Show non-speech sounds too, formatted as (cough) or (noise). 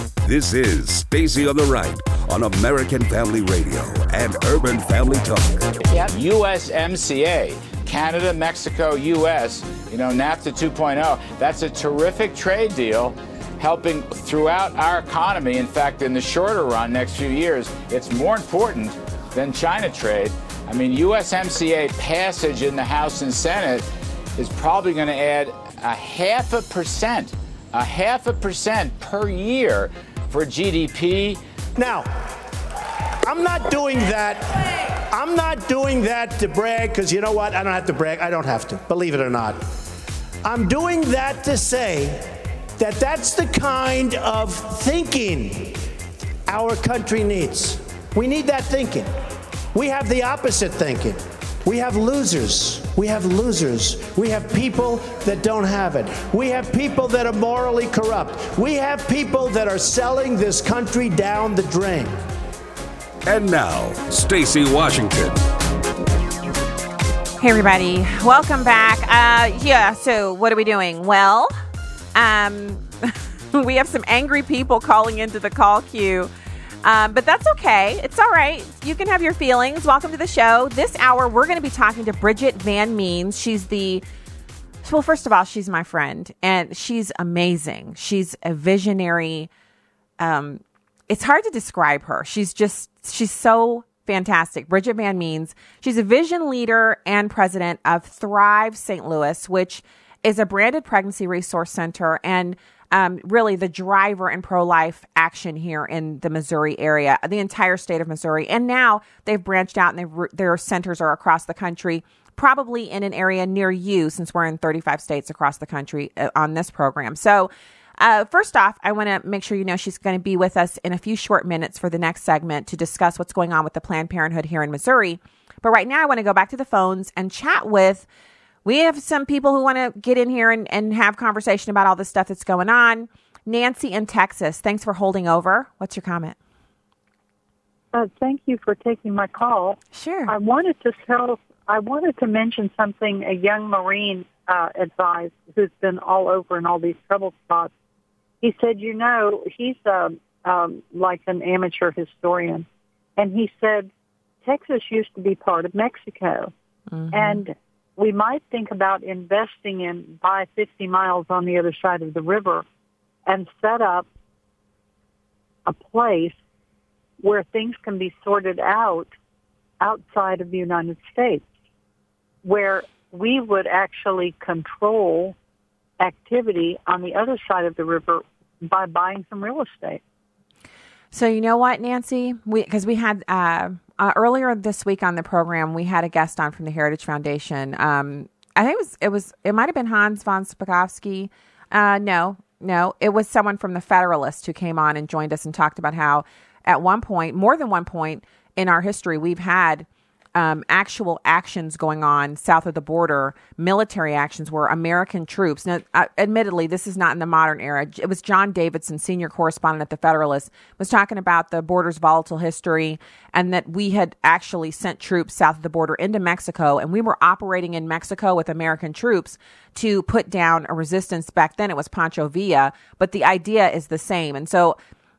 This is Stacy on the Right on American Family Radio and Urban Family Talk. Yep. USMCA, Canada, Mexico, US, you know, NAFTA 2.0. That's a terrific trade deal helping throughout our economy. In fact, in the shorter run, next few years, it's more important than China trade. I mean, USMCA passage in the House and Senate is probably going to add a half a percent, a half a percent per year for GDP. Now, I'm not doing that. I'm not doing that to brag because you know what? I don't have to brag. I don't have to, believe it or not. I'm doing that to say that that's the kind of thinking our country needs. We need that thinking. We have the opposite thinking. We have losers. We have losers. We have people that don't have it. We have people that are morally corrupt. We have people that are selling this country down the drain. And now, Stacy Washington. Hey, everybody. Welcome back. Uh, yeah, so what are we doing? Well, um, (laughs) we have some angry people calling into the call queue. Um, but that's okay. It's all right. You can have your feelings. Welcome to the show. This hour, we're going to be talking to Bridget Van Means. She's the, well, first of all, she's my friend and she's amazing. She's a visionary. Um, it's hard to describe her. She's just, she's so fantastic. Bridget Van Means. She's a vision leader and president of Thrive St. Louis, which is a branded pregnancy resource center and um, really the driver in pro life action here in the Missouri area, the entire state of Missouri. And now they've branched out and their centers are across the country, probably in an area near you, since we're in 35 states across the country uh, on this program. So, uh, first off, I want to make sure you know she's going to be with us in a few short minutes for the next segment to discuss what's going on with the Planned Parenthood here in Missouri. But right now, I want to go back to the phones and chat with we have some people who want to get in here and, and have conversation about all the stuff that's going on. Nancy in Texas, thanks for holding over. What's your comment? Uh, thank you for taking my call. Sure. I wanted to tell, I wanted to mention something a young Marine uh, advised who's been all over in all these trouble spots. He said, you know, he's uh, um, like an amateur historian, and he said Texas used to be part of Mexico, mm-hmm. and we might think about investing in buy 50 miles on the other side of the river and set up a place where things can be sorted out outside of the United States, where we would actually control activity on the other side of the river by buying some real estate. So you know what, Nancy? We because we had uh, uh, earlier this week on the program, we had a guest on from the Heritage Foundation. Um, I think it was it was it might have been Hans von Spakovsky. Uh, no, no, it was someone from the Federalist who came on and joined us and talked about how at one point, more than one point in our history, we've had um, actual actions going on south of the border, military actions where American troops. Now, uh, admittedly, this is not in the modern era. It was John Davidson, senior correspondent at the Federalist, was talking about the border's volatile history and that we had actually sent troops south of the border into Mexico, and we were operating in Mexico with American troops to put down a resistance. Back then, it was Pancho Villa, but the idea is the same, and so